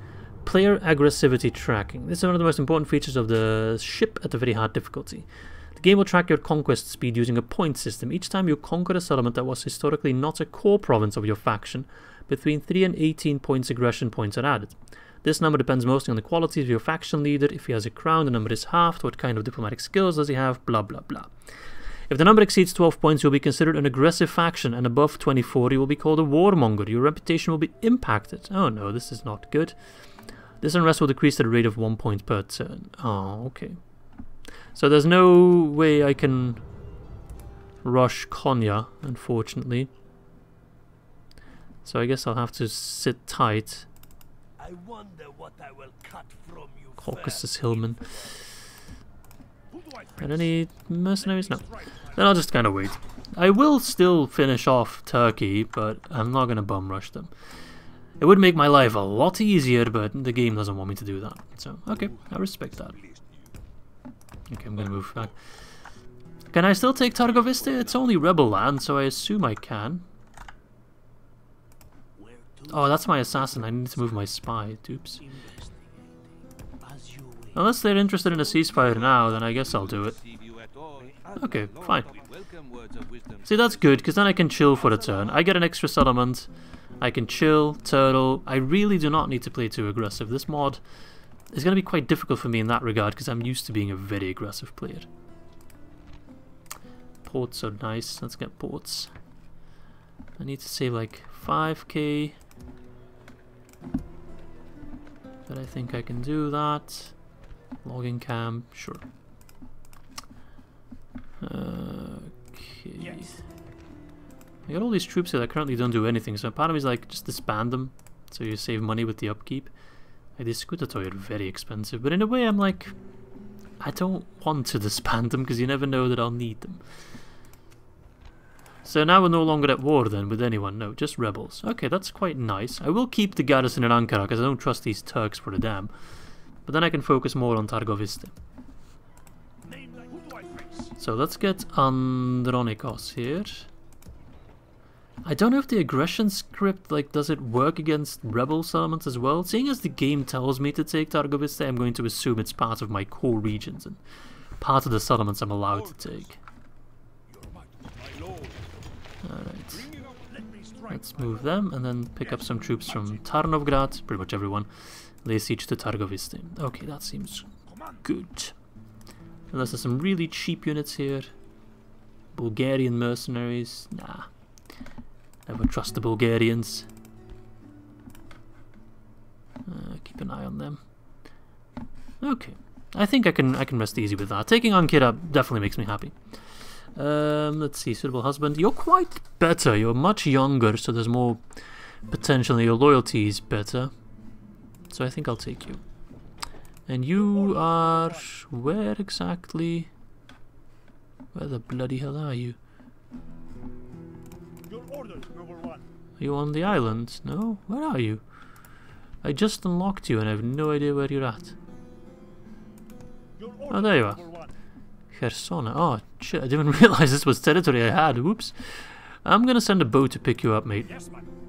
Player aggressivity tracking. This is one of the most important features of the SSHIP at a very hard difficulty. The game will track your conquest speed using a point system. Each time you conquer a settlement that was historically not a core province of your faction, between 3 and 18 points aggression points are added. This number depends mostly on the quality of your faction leader. If he has a crown, the number is halved. What kind of diplomatic skills does he have? Blah blah blah. If the number exceeds 12 points, you'll be considered an aggressive faction, and above 24, you will be called a warmonger. Your reputation will be impacted. Oh no, this is not good. This unrest will decrease at a rate of 1 point per turn. Oh, okay. So there's no way I can rush Konya, unfortunately. So I guess I'll have to sit tight. I wonder what I will cut from you Caucasus first. Hillman. Who do I face? And any mercenaries? No. Then I'll just kind of wait. I will still finish off Turkey, but I'm not going to bum rush them. It would make my life a lot easier, but the game doesn't want me to do that. So, okay, I respect that. Okay, I'm going to move back. Can I still take Targoviste? It's only rebel land, so I assume I can. Oh, that's my assassin. I need to move my spy. Oops. Unless they're interested in a ceasefire now, then I guess I'll do it. Receive you at all. Okay, fine. See, that's good, because then I can chill for a turn. I get an extra settlement. I can chill, turtle. I really do not need to play too aggressive. This mod is going to be quite difficult for me in that regard, because I'm used to being a very aggressive player. Ports are nice. Let's get ports. I need to save like 5k. But I think I can do that. Logging camp, sure. Okay. Yes. I got all these troops here that currently don't do anything, so part of me is like, just disband them, so you save money with the upkeep. Like, these Skoutatoi are very expensive, but in a way I'm like, I don't want to disband them, because you never know that I'll need them. So now we're no longer at war then with anyone, no, just rebels. Okay, that's quite nice. I will keep the garrison in Ankara, because I don't trust these Turks for a damn. But then I can focus more on Targoviste. So let's get Andronikos here. I don't know if the aggression script, like, does it work against rebel settlements as well? Seeing as the game tells me to take Targoviste, I'm going to assume it's part of my core regions and part of the settlements I'm allowed to take. Alright, let's move them and then pick up some troops from Tarnovgrad, pretty much everyone. Lay siege to Targoviste. Okay, that seems good. Unless there's some really cheap units here. Bulgarian mercenaries. Nah. Never trust the Bulgarians. Uh, keep an eye on them. Okay. I think I can I can rest easy with that. Taking Ankyra definitely makes me happy. Um, let's see, suitable husband. You're quite better. You're much younger, so there's more potential. Your loyalty is better. So I think I'll take you. And you are where exactly? Where the bloody hell are you? Your orders, number one. Are you on the island? No? Where are you? I just unlocked you and I have no idea where you're at. Your orders, Oh, there you are. Khersona. Oh, shit, I didn't realize this was territory I had. Whoops. I'm gonna send a boat to pick you up, mate. Yes.